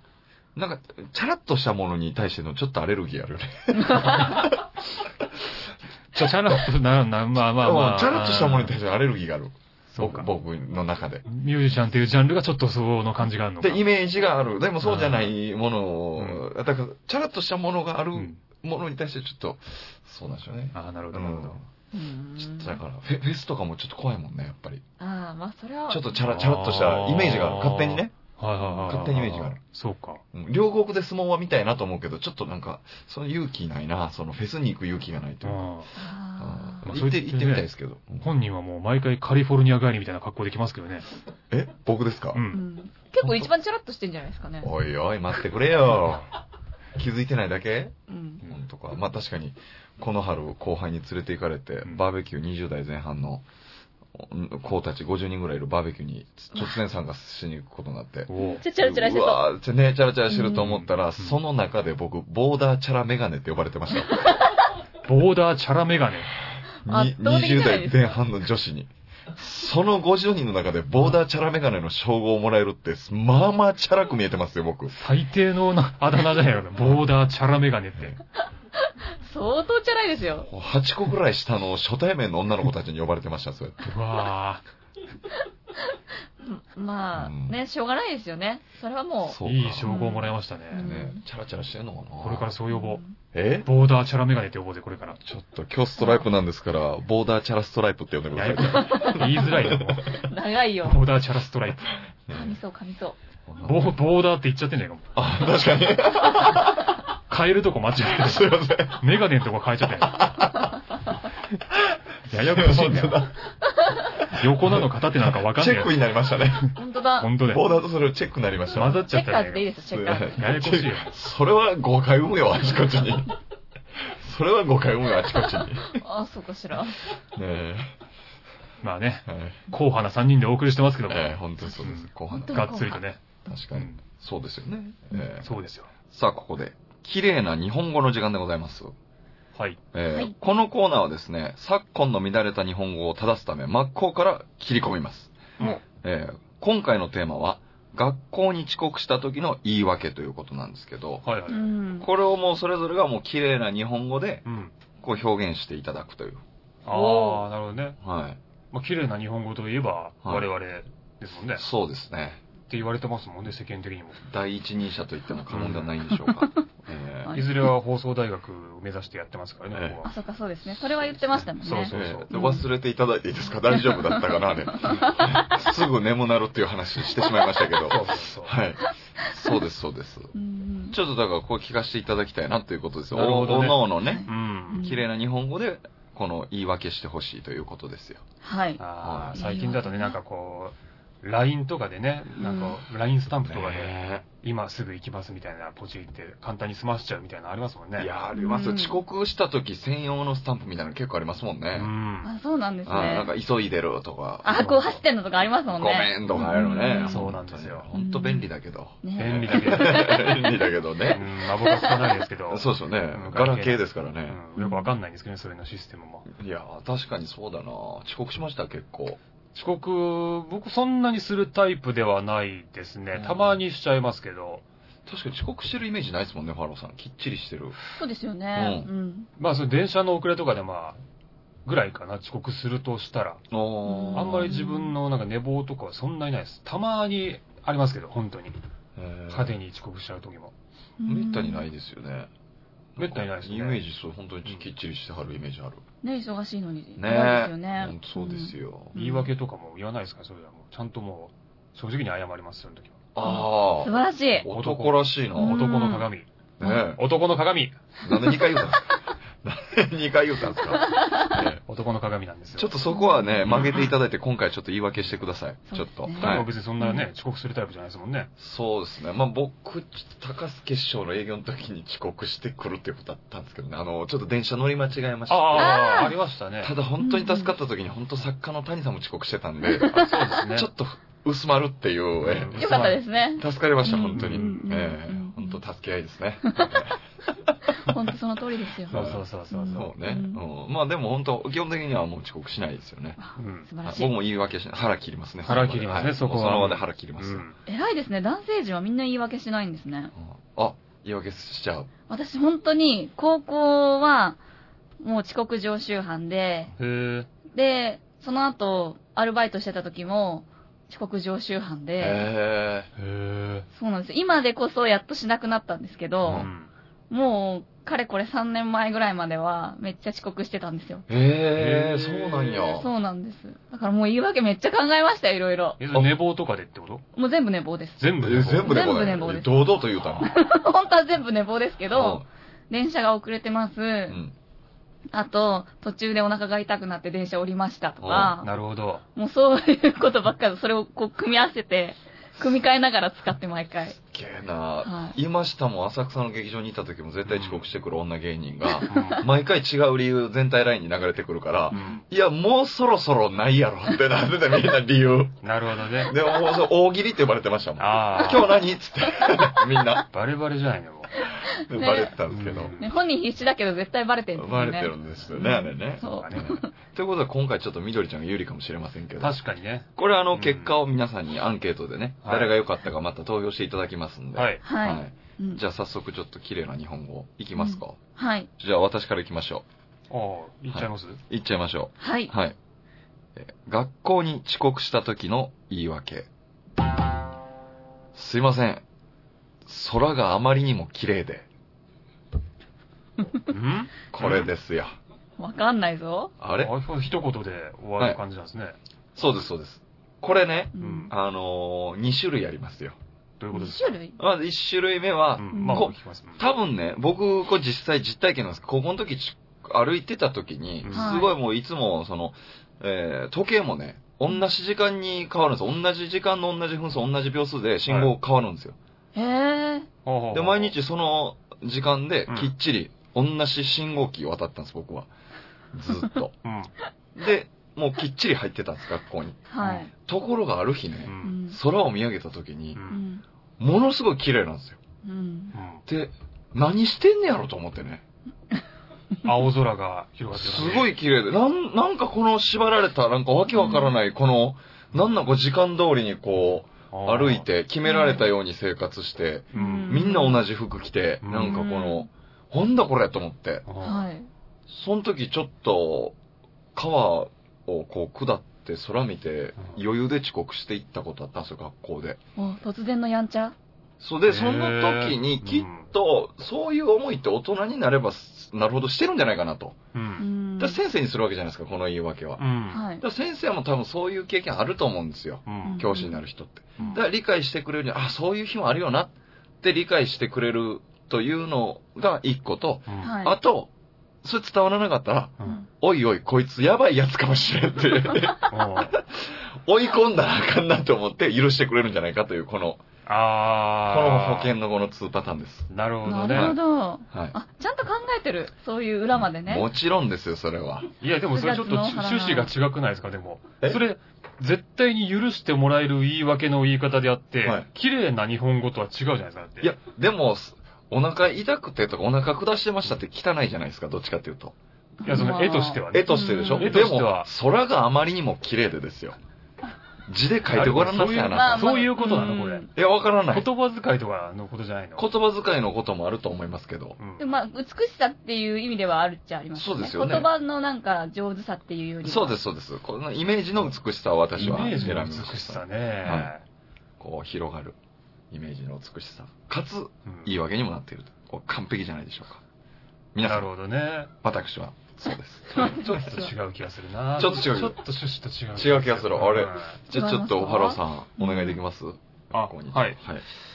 なんか、チャラッとしたものに対してのちょっとアレルギーあるよね。ちゃ、チャラッとな、な、まあまあまうあ。ん チャラッとしたものに対してアレルギーがある。そうか。僕僕の中で。ミュージシャンっていうジャンルがちょっとそうの感じがあるのか。で、イメージがある。でもそうじゃないものを、だから、チャラッとしたものがあるうんものに対してちょっと、そうなんですよね。ああ、なるほうど、なるほんど。。うんちょっとだから、フェフェスとかもちょっと怖いもんね、やっぱり。ああ、まあ、それは。ちょっとチャラ、チャラッとしたイメージがある。勝手にね。はいはいはい。勝手にイメージがある。そうか。うん両国で相撲は見たいなと思うけど、ちょっとなんか、その勇気ないな、そのフェスに行く勇気がないとういうか。ん。あうんまああ。そ行うって、言ってね行ってみたいですけど。うん本人はもう毎回カリフォルニア帰りみたいな格好できますけどね。え僕ですかう。うんん結構一番チャラッとしてんじゃないですかね。おいおい、待ってくれよ。 気づいてないだけうん。うんとか、まあ確かに、この春後輩に連れて行かれて、うんバーベキュー20代前半のうん子たち50人ぐらいいるバーベキューに突然参加しに行くことになって。おうちょ、チャラチャラしてうそわーちゃね、チャラチャラしてると思ったら、その中で僕、ボーダーチャラメガネって呼ばれてました。 ボーダーチャラメガネ。に圧倒的じ20ゃないで代すか前半の女子に。その50人の中でボーダーチャラメガネの称号をもらえるって、まあまあチャラく見えてますよ、僕。最低のなあだ名だよ。ボーダーチャラメガネって。う。相当チャラいですよ。 8個ぐらい下の初対面の女の子たちに呼ばれてました、それ。うわうんまあ、うんね、しょうがないですよね。それはもう。そうーかいい称号もらいましたね。ね、チャラチャラしてんのかなこれからそう呼ぼう。えボーダーチャラメガネって呼ぼうぜ、これから。ちょっと今日ストライプなんですから、ボーダーチャラストライプって呼んでくだやさやいこ。 しい言いづらいよ、も。うん長いうよ。ボーダーチャラストライプ。噛みそう、噛みそう。ボーボーダーって言っちゃってんじゃねえあ、確かに。かも。変えるとこ間違えてすいません。る。メガネのとこ変えちゃってんやや こしいんだ本当よ。横なの片手なんかわかんチなェックいになりましたね。本当だ。本当だボよ。ーダーとそれをチェックになりました。混ざっちチゃェっッたカらーズでいいです、チェッカーズ。ややこしいよそれは誤解生むよ、あちこち に。それは誤解生むよ、あちこちに。ね あ、そうかしら。え。まあね、はい硬派な3人でお送りしてますけども、ええ、本当にそうです。後半本当がっつりとね。確うかに。ん、そうですよね。ええそうですよ。さあ、ここで、綺麗な日本語の時間でございます。はい。ええはいこのコーナーはですね、昨今の乱れた日本語を正すため、真っ向から切り込みます。うんええ今回のテーマは、学校に遅刻した時の言い訳ということなんですけど、はいはい。んこれをもうそれぞれがもう綺麗な日本語でうん。こう表現していただくという。ああ、なるほどね。はい。まあ、綺麗な日本語といえば、は我い々ですもんね。っそうですね。て言われてますもんね、世間的にも。第一人者と言っても過言ではないんでしょうか。えはいいずれは放送大学を目指してやってますからええね、ここあ、は。そうか、そうですね。それは言ってましたもんね。そうえそうええ忘れていただいていいですか大丈夫だったかなあれ。 すぐ眠なるっていう話してしまいましたけど。そうそうそう。はい。そうです、そうです。うんちょっとだからこう聞かせていただきたいなということですよ。なるほどねおのおのねう、うんん。綺麗な日本語でこの言い訳してほしいということですよ。はい。あはいー最近だとね、なんかこう、LINE とかでね、なんか、LINE スタンプとかで、ね今すぐ行きますみたいな、ポチって簡単に済ませちゃうみたいなのありますもんね。いやー、ありますよ。うん遅刻した時専用のスタンプみたいなの結構ありますもんうね。ん。あ、そうなんであすーなんねか。急いでるとか、あ、こう走ってんのとかありますもんごね。めんとかあるよねう。んそうなんですよ本当便利だけど。便利ねだ けど、う便利だけどね。ん、まぼかつかないですけど。 そうですよねん。ガラケーですからね。うん、よくわかんないんですけどね、それのシステムも。いやー、確かにそうだな遅刻しました、結構。遅刻、僕そんなにするタイプではないですうんね。たまにしちゃいますけど。確かに遅刻してるイメージないですもんね、ファローさん。きっちりしてる。そうですよね。ううん。まあ、それ電車の遅れとかでまあ、ぐらいかな、遅刻するとしたら。おうんあんまり自分のなんか寝坊とかはそんなにないです。たまにありますけど、本当に。派手に遅刻しちゃう時も。めったにないい。ですよね。めったにないですねイメージ、そう、本当にきっちりしてはるイメージある。ね、忙しいのに。ねないですよねほんと。そうですよ。よ。うん言い訳とかも言わないですから、それはもう。ちゃんともう、正直に謝ります、その時は。あ素晴あ、らしい。男らしいな。うんね男の鏡。え男の鏡なんで2回言うたん ですかなんで2回言うたんですか、ね男の鏡なんですよ。ちょっとそこはね、曲げていただいて、今回ちょっと言い訳してください。ちそょうっですねと。ではもい。別にそんなね、遅刻するタイプじゃないですもんね。そうですね。まあ僕、ちょっと高須決勝の営業の時に遅刻してくるっていうことだったんですけどね。あの、ちょっと電車乗り間違えました。ああ、ありましたね。ただ本当に助かった時に、本当作家の谷さんも遅刻してたんで、あそうですね。 ちょっと薄まるっていうう、えんよかったですねえ。助かりました、本当にうんう。んええうん、本当助け合いですね。本当その通りですよ。そうそうそうそう。んそうね。うんうんまあでも本当、基本的にはもう遅刻しないですよね。うん素晴らし僕い。も言い訳しない。腹切りますね。腹切りますねはいそこはもうその場で腹切りますうよ。ん偉いですね。男性陣はみんな言い訳しないんですね。あ、言い訳しちゃう。私本当に、高校は、もう遅刻常習犯で、へえ。で、その後、アルバイトしてた時も、遅刻常習犯で、へへえ。そうなんですよ。今でこそやっとしなくなったんですけうど、ん。もう、かれこれ3年前ぐらいまでは、めっちゃ遅刻してたんですよ。え。へへえ、ーそうなんや。そうなんです。だからもう言い訳めっちゃ考えましたよ、いろいろ。え、それ寝坊とかでってこともう全部寝坊です。全部え全部でこ全部れね堂々と言うたの。 本当は全部寝坊ですけど、電車が遅れてます。うんうん。あと、途中でお腹が痛くなって電車降りましたとなか、るほど。もうそういうことばっかり、それをこう組み合わせて、組み替えながら使って毎回。すっげえな。はい。今下も浅草の劇場にいた時も絶対遅刻してくる女芸人が う、ん毎回違う理由全体ラインに流れてくるからう、ん。いや、もうそろそろないやろってなっててみんな理由。なるほどね。でも、もうそう大喜利って呼ばれてましたもん。ああ。今日何っつって。 みんな。バレバレじゃないのもでバレてたんですけど。うんね、本人必死だけど絶対バレてるんですよバね。レてるんですよね、あれね。そうう。ね。ということで今回ちょっと緑ちゃんが有利かもしれませんけど。確かにね。これあうのん結果を皆さんにアンケートでね、はい誰が良かったかまた投票していただきますんで。はい。はい。はいうんじゃあ早速ちょっと綺麗な日本語いきますか。はい。じゃあ私からいきましょああ、言っちゃいますう。いっちゃいましょはう。い。はい。え学校に遅刻した時の言い訳。すいません。空があまりにも綺麗で。うんこれですよ。わかんないぞ。ああれれ一言で終わる感じなんですね。そうです、そうです。これね、ううんん。あのー、2種類ありますよ。どういうこと2ですか種類まず1種類目は、うん。まあ、こ聞きます。多分ね、僕、これ実際実体験なんですけど、高校の時ち歩いてた時に、うんすごいもういつも、その、えー時計もね、同じ時間に変わるんです。同じ時間の同じ分数、同じ秒数で信号変わるんですよ。へえ。分で、毎。日その時間でうんきっちり同じ信号機渡ったんです、僕は。ずっ と。うん。で、もうきっちり入ってたんです、学校に。はい。ところがある日うね、ん。空を見上げた時う。に、うんん。ものすごい綺麗なんですよ。うん。うんで、何してんねやろと思ってね。青空が広がってする、ごい。い綺麗で、なん、なんかこの縛られた、なんかわけわからない、この、なんなんか時間通りにこう、歩い。て、決められたように生活して、う。うんみんな同じ服着て、うんなんかこの、ほんだこれと思って、あはい。その時ちょっと、川をこう下って空見て、うん余裕で遅刻していったことあったんですよ、学校で。お、突然のやんちゃそうで、その時にきっと、そういう思いって大人になれば、なるほどしてるんじゃないかなと。ーう。うんん。だから先生にするわけじゃないですか、この言い訳はう。ん。はいいだ。から先生も多分そういう経験あると思うんですよ。うん。教師になる人って。うんだから理解してくれるには、あ、そういう日もあるよなって理解してくれるというのが一個と、うん。はい。あと、それ伝わらなかったら、 うんおいおい、こいつやばいやつかもしれんって、 おう追い込んだらあかんなと思って許してくれるんじゃないかという、この、あこのあ。保険のこの2パターンです。なるほどなねるほ。ど。はい。あ、ちゃんと考えてる。そういう裏までねも。ちろんですよ、それは。いや、でもそれちょっと複雑なお趣話旨が違くないですか、でもえ。それ、絶対に許してもらえる言い訳の言い方であってはい、綺麗な日本語とは違うじゃないですか、だって。いや、、でも、お腹痛くてとかお腹下してましたって汚いじゃないですか、どっちかっていうと。いやその絵としてはね。絵としてでしょ、うん絵とでしてもは、空があまりにも綺麗でですよ。字で書いてごらんなさい、あまなた。そういうことなのこれうんいや、わからない。言言葉遣いとかのことじゃないの。葉遣いのこともあると思いますけど。うんでもまあ、美しさっていう意味ではあるっちゃありますよそね。うですよね言葉のなんか上手さっていうよりは。そうです、そうです。このイメージの美しさを私イはメー選ジびのま美した。しさね。こう、広がる。イメージの美しさ。かつ、うんいいわけにもなっていると。こう完璧じゃないでしょうか。皆さ、なんるほど ね。私は、そうです。ちょっと違う気がするな。ちょっと違うちょっと趣旨と違う。違う気がするあれうんじゃあちょっと、おはろうさん、お願いできますあここにはいはい。